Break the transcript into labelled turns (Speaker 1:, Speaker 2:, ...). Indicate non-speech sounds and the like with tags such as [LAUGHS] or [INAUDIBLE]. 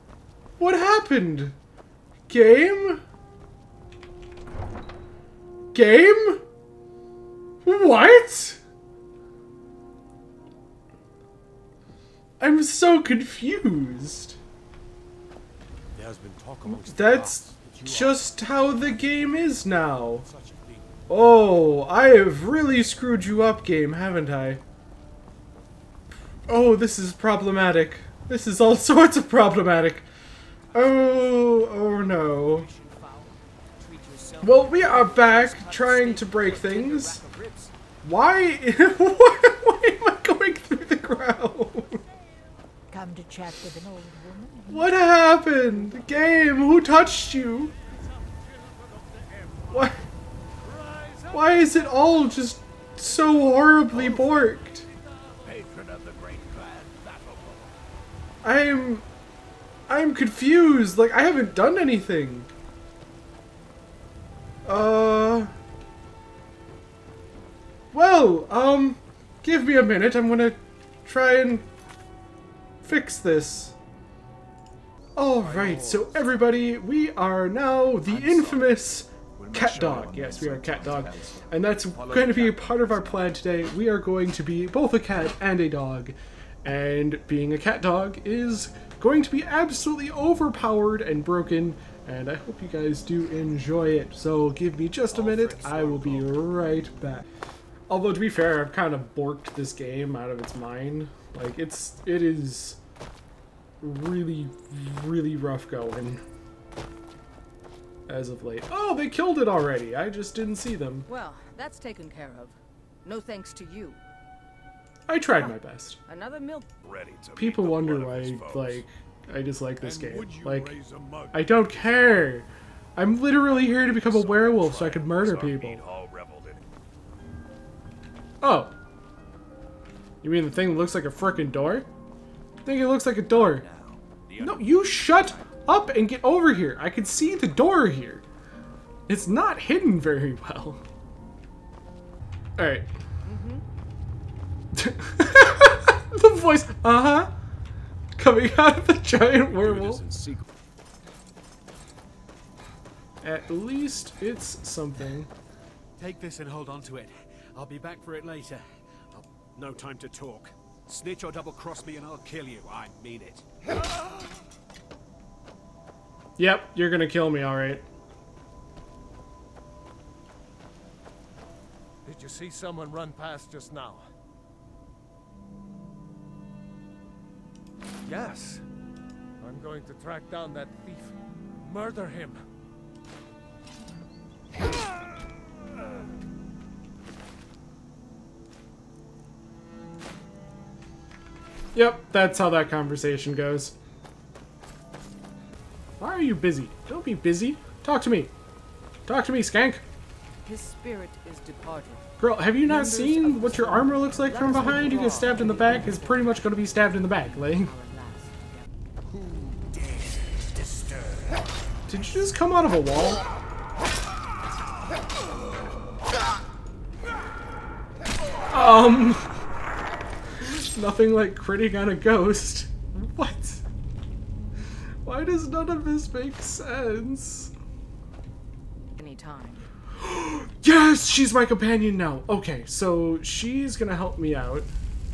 Speaker 1: What happened? Game? Game? What? I'm so confused.
Speaker 2: There's been talk amongst
Speaker 1: That's
Speaker 2: the gods that you
Speaker 1: just how the game is now.
Speaker 2: are such a being.
Speaker 1: Oh, I have really screwed you up, game, haven't I? Oh, this is problematic. This is all [LAUGHS] sorts of problematic. Oh, oh no. Well, we are back trying to break things. Why? [LAUGHS] Why am I going through the ground?
Speaker 3: Come to chat with an old woman?
Speaker 1: What happened? The game, who touched you? Why? Why is it all just so horribly borked? I'm I'm confused. Like I haven't done anything. Uh Well, um give me a minute. I'm going to try and fix this. All right. So everybody, we are now the infamous cat dog. Yes, we are cat dog. And that's going to be a part of our plan today. We are going to be both a cat and a dog. And being a cat dog is going to be absolutely overpowered and broken. And I hope you guys do enjoy it. So give me just a oh, minute. I will be right back. Although to be fair, I've kind of borked this game out of its mind. Like it's it is really really rough going as of late. Oh, they killed it already. I just didn't see them.
Speaker 4: Well, that's taken care of. No thanks to you.
Speaker 1: I tried my best.
Speaker 4: Another milk.
Speaker 2: Ready to meet
Speaker 1: People wonder
Speaker 2: blood of his
Speaker 1: why like I dislike this game. Like
Speaker 2: raise a mug
Speaker 1: I don't care. I'm literally here to become a werewolf so I could murder people.
Speaker 2: mead hall reveled in it.
Speaker 1: Oh. You mean the thing that looks like a frickin' door? I think it looks like a door. No, you shut up and get over here. I can see the door here. It's not hidden very well. Alright. [LAUGHS] the voice, uh-huh. Coming out of the giant
Speaker 2: It is
Speaker 1: werewolf. At least it's something.
Speaker 2: Take this and hold on to it. I'll be back for it later. Oh, no time to talk. Snitch or double cross me and I'll kill you. I mean it.
Speaker 1: Yep, you're gonna kill me, alright.
Speaker 5: Did you see someone run past just now? Yes. I'm going to track down that thief. Murder him.
Speaker 1: Yep, that's how that conversation goes. Why are you busy? Don't be busy. Talk to me. Talk to me, skank.
Speaker 4: His spirit is departed.
Speaker 1: Girl, have you not
Speaker 4: Members
Speaker 1: seen what your armor looks like from behind? You get stabbed in the back, is pretty much gonna be stabbed in the back. Like, did you just come out of a wall? Um, nothing like critting on a ghost. What? Why does none of this make sense?
Speaker 4: Anytime. [GASPS]
Speaker 1: Yes, she's my companion now. Okay, so she's gonna help me out